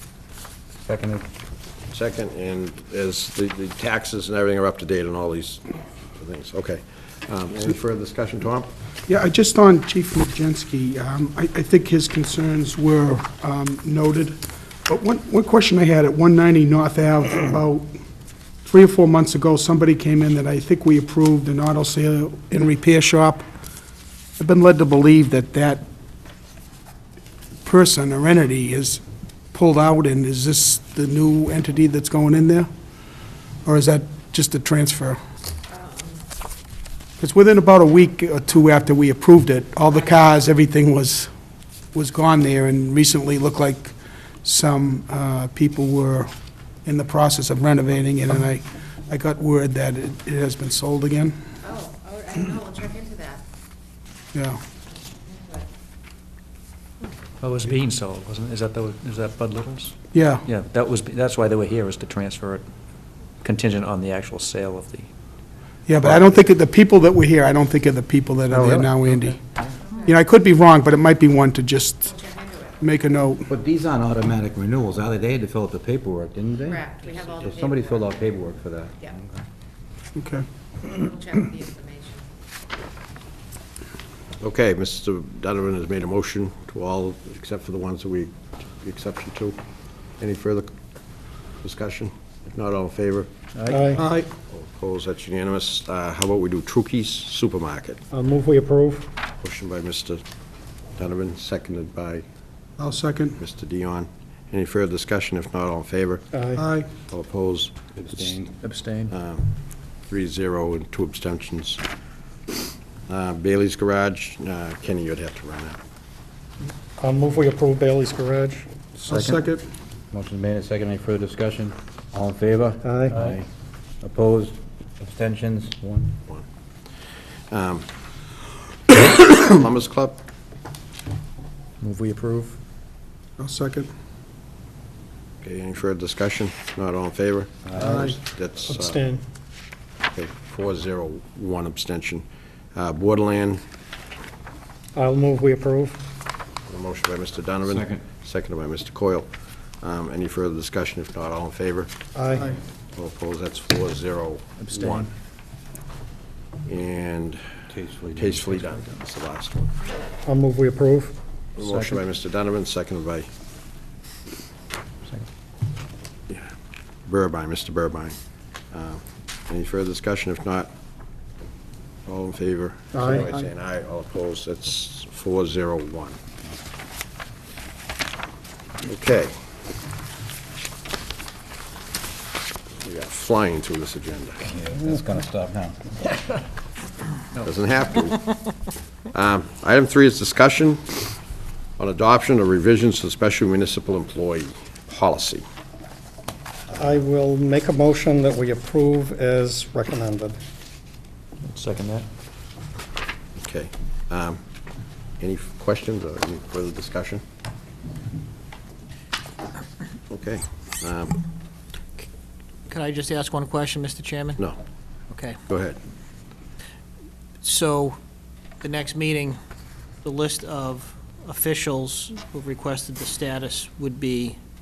Seconded. second, and as the, the taxes and everything are up to date on all these things, okay. Um, Any further discussion, Tom? Yeah, I just on Chief Majensky, um, I I think his concerns were um, noted, but one one question I had at 190 North Ave, about three or four months ago, somebody came in that I think we approved, an auto sale and repair shop. I've been led to believe that that person or entity is pulled out, and is this the new entity that's going in there? Or is that just a transfer? Because within about a week or two after we approved it, all the cars, everything was, was gone there, and recently looked like some uh, people were in the process of renovating it, and I, I got word that it it has been sold again. Oh, all right, I don't know, we'll check into that. Yeah, Well, Oh, it was being sold, wasn't it? Is that, the- is that Bud Little's? yeah. Yeah, that was, that's why they were here, was to transfer it contingent on the actual sale of the, Yeah, but I don't think, of the people that were here, I don't think of the people that are there now, Andy. You know, I could be wrong, but it might be one to just make a note. But these aren't automatic renewals, are they? They had to fill out the paperwork, didn't they? Correct, we have all the So somebody filled out paperwork. paperwork for that. Yeah. Okay. Okay. We'll check with the information. Okay, Mr. Donovan has made a motion to all, except for the ones that we, the exception to. Any further discussion? If not, all in favor? Aye. Aye. Opposed, that's unanimous. Uh, How about we do Trukey's Supermarket? I'll move we approve. Motion by Mr. Donovan, seconded by I'll second. Mr. Dion. Any further discussion? If not, all in favor? Aye. Aye. All opposed? Abstain. abstain. Uh, Three zero and two abstentions. Uh, Bailey's Garage, uh, Kenny, you'd have to run that. I'll move we approve Bailey's Garage. I'll Second. second. Motion made and seconded. Any further discussion? All in favor? Aye. Opposed? Abstentions? One. Plumbers Club, Move we approve? I'll second. okay, any further discussion? If Not all in favor? Aye. That's, uh, Abstain. okay, four zero, one abstention. Uh, Borderland, I'll move we approve. a motion by Mr. Donovan. Second. Seconded by Mr. Coyle. Um, Any further discussion? If not, all in favor? Aye. All opposed, that's four zero, one. And Tastefully done. tastefully done, that's the last one. I'll move we approve. A Motion by Mr. Donovan, seconded by Second. Burbine, Mr. Burbine. Uh, Any further discussion? If not, all in favor? Aye. Signify by saying aye, all opposed, that's four zero one. Okay. We are flying through this agenda. Yeah, That's gonna stop now. Doesn't have to. Um, Item three is discussion on adoption of revisions to special municipal employee policy. I will make a motion that we approve as recommended. Second that. Okay. Um, Any questions or any further discussion? Okay. um, Could I just ask one question, Mr. Chairman? No, Okay. go ahead. So, the next meeting, the list of officials who requested the status would be